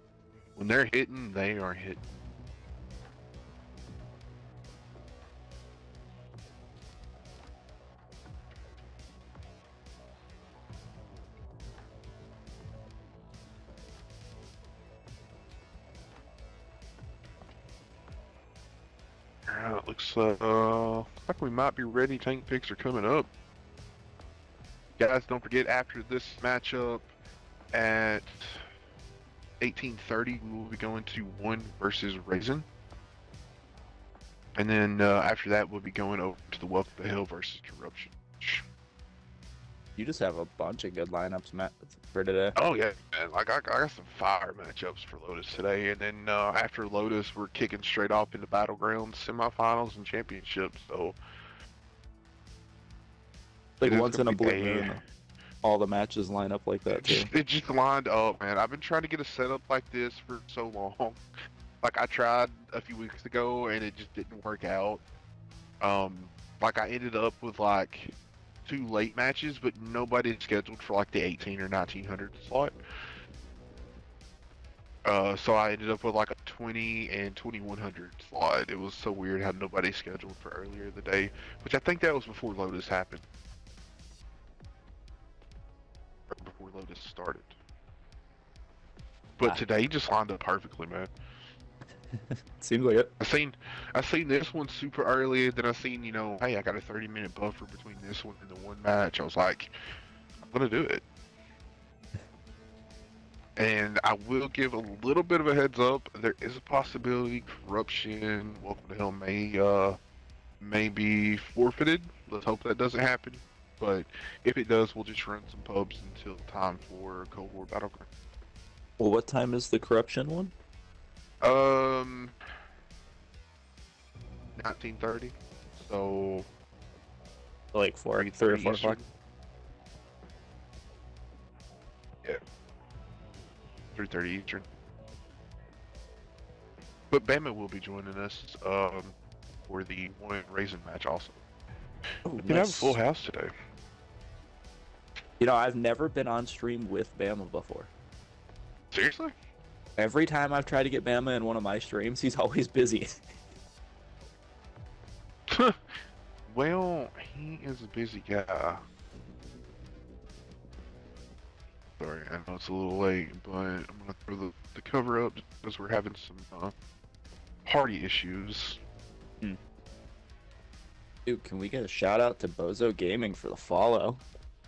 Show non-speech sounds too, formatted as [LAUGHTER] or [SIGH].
When they're hitting, they are hitting. Alright, looks uh, like we might be ready. Tank picks are coming up. Guys, don't forget after this matchup at 1830, we will be going to one versus Raisin. And then uh, after that, we'll be going over to the Welcome to Hell versus Corruption. You just have a bunch of good lineups, Matt, for today. Oh yeah, man! Like I, I got some fire matchups for Lotus today, and then uh, after Lotus, we're kicking straight off into battlegrounds, semifinals, and championships. So Like once in a blue moon, all the matches line up like that it too. just, it just lined up, man. I've been trying to get a setup like this for so long. [LAUGHS] Like I tried a few weeks ago, and it just didn't work out. Um, like I ended up with like two late matches, but nobody scheduled for like the 18 or 1900 slot. Uh, so I ended up with like a 20 and 2100 slot. It was so weird how nobody scheduled for earlier in the day, which I think that was before Lotus happened. Lotus started. But Ah. today just lined up perfectly, man. [LAUGHS] Seems like it. I seen I seen this one super early, and then I seen, you know, hey, I got a 30 minute buffer between this one and the one match. I was like, I'm gonna do it. [LAUGHS] And I will give a little bit of a heads up. There is a possibility corruption, welcome to hell may uh may be forfeited. Let's hope that doesn't happen. But if it does, we'll just run some pubs until time for Cold War Battleground. Well, what time is the corruption one? Um, 1930. So Like four, three or four o'clock. Yeah. 3:30 Eastern. But Bama will be joining us um for the one raisin match also. Oh, We have a full house today. You know, I've never been on stream with Bama before. Seriously? Every time I've tried to get Bama in one of my streams, he's [LAUGHS] always busy. [LAUGHS] well, he is a busy guy. Sorry, I know it's a little late, but I'm gonna throw the, the cover up because we're having some uh, party issues. Dude, can we get a shout out to Bozo Gaming for the follow?